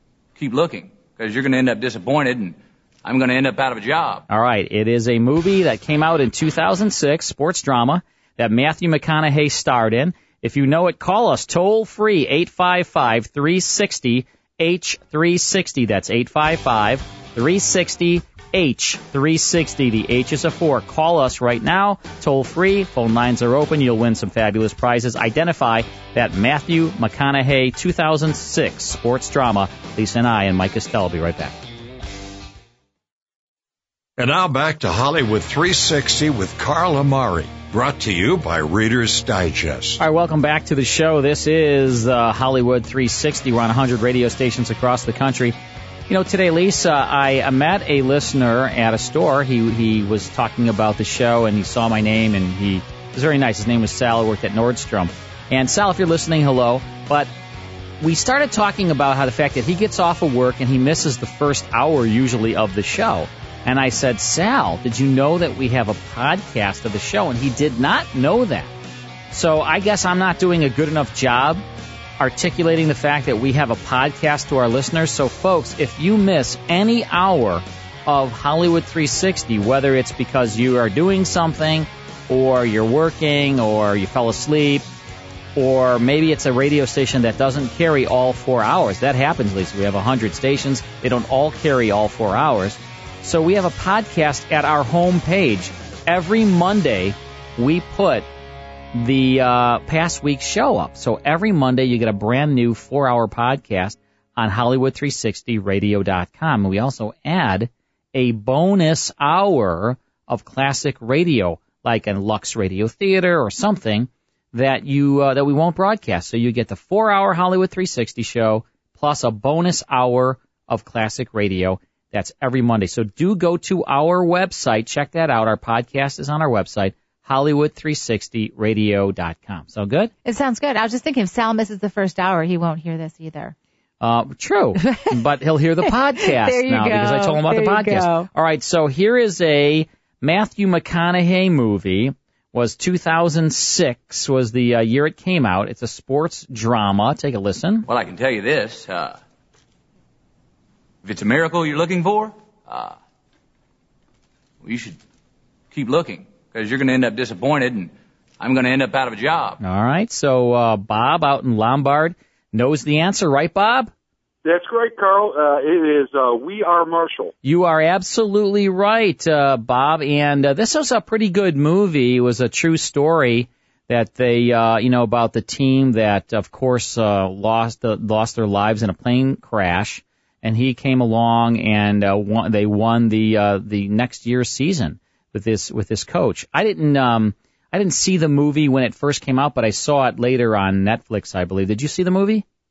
keep looking because you're going to end up disappointed and I'm going to end up out of a job. All right, it is a movie that came out in 2006, sports drama that Matthew McConaughey starred in. If you know it, call us toll free 855 360 H360. That's 855 360 H360. The H is a 4. Call us right now, toll free. Phone lines are open. You'll win some fabulous prizes. Identify that Matthew McConaughey 2006 sports drama. Lisa and I and Mike Estelle will be right back. And now back to Hollywood 360 with Carl Amari, brought to you by Reader's Digest. All right, welcome back to the show. This is uh, Hollywood 360. We're on 100 radio stations across the country. You know, today, Lisa, I uh, met a listener at a store. He he was talking about the show and he saw my name and he was very nice. His name was Sal. He worked at Nordstrom. And Sal, if you're listening, hello. But we started talking about how the fact that he gets off of work and he misses the first hour usually of the show. And I said, Sal, did you know that we have a podcast of the show? And he did not know that. So I guess I'm not doing a good enough job articulating the fact that we have a podcast to our listeners. So, folks, if you miss any hour of Hollywood 360, whether it's because you are doing something, or you're working, or you fell asleep, or maybe it's a radio station that doesn't carry all four hours. That happens, Lisa. We have 100 stations. They don't all carry all four hours. So we have a podcast at our home page. Every Monday, we put the uh, past week's show up. So every Monday, you get a brand new four hour podcast on Hollywood360radio.com. We also add a bonus hour of classic radio, like a Lux Radio Theater or something that you uh, that we won't broadcast. So you get the four hour Hollywood 360 show plus a bonus hour of classic radio. That's every Monday. So do go to our website. Check that out. Our podcast is on our website, Hollywood360radio.com. So good? It sounds good. I was just thinking if Sal misses the first hour, he won't hear this either. Uh, true, but he'll hear the podcast There you now because I go. told him about There the you podcast. go. All right, so here is a Matthew McConaughey movie. Was 2006 was the uh, year it came out. It's a sports drama. Take a listen. Well, I can tell you this. Uh, if it's a miracle you're looking for, uh, well, you should keep looking because you're going to end up disappointed and I'm going to end up out of a job. All right, so uh, Bob out in Lombard knows the answer, right, Bob? That's great, Carl. Uh, it is uh, We Are Marshall. You are absolutely right, uh, Bob. And uh, this was a pretty good movie. It was a true story that they, uh, you know, about the team that, of course, uh, lost uh, lost their lives in a plane crash, and he came along and uh, won, they won the uh, the next year's season with this with this coach. I didn't um I didn't see the movie when it first came out, but I saw it later on Netflix, I believe. Did you see the movie?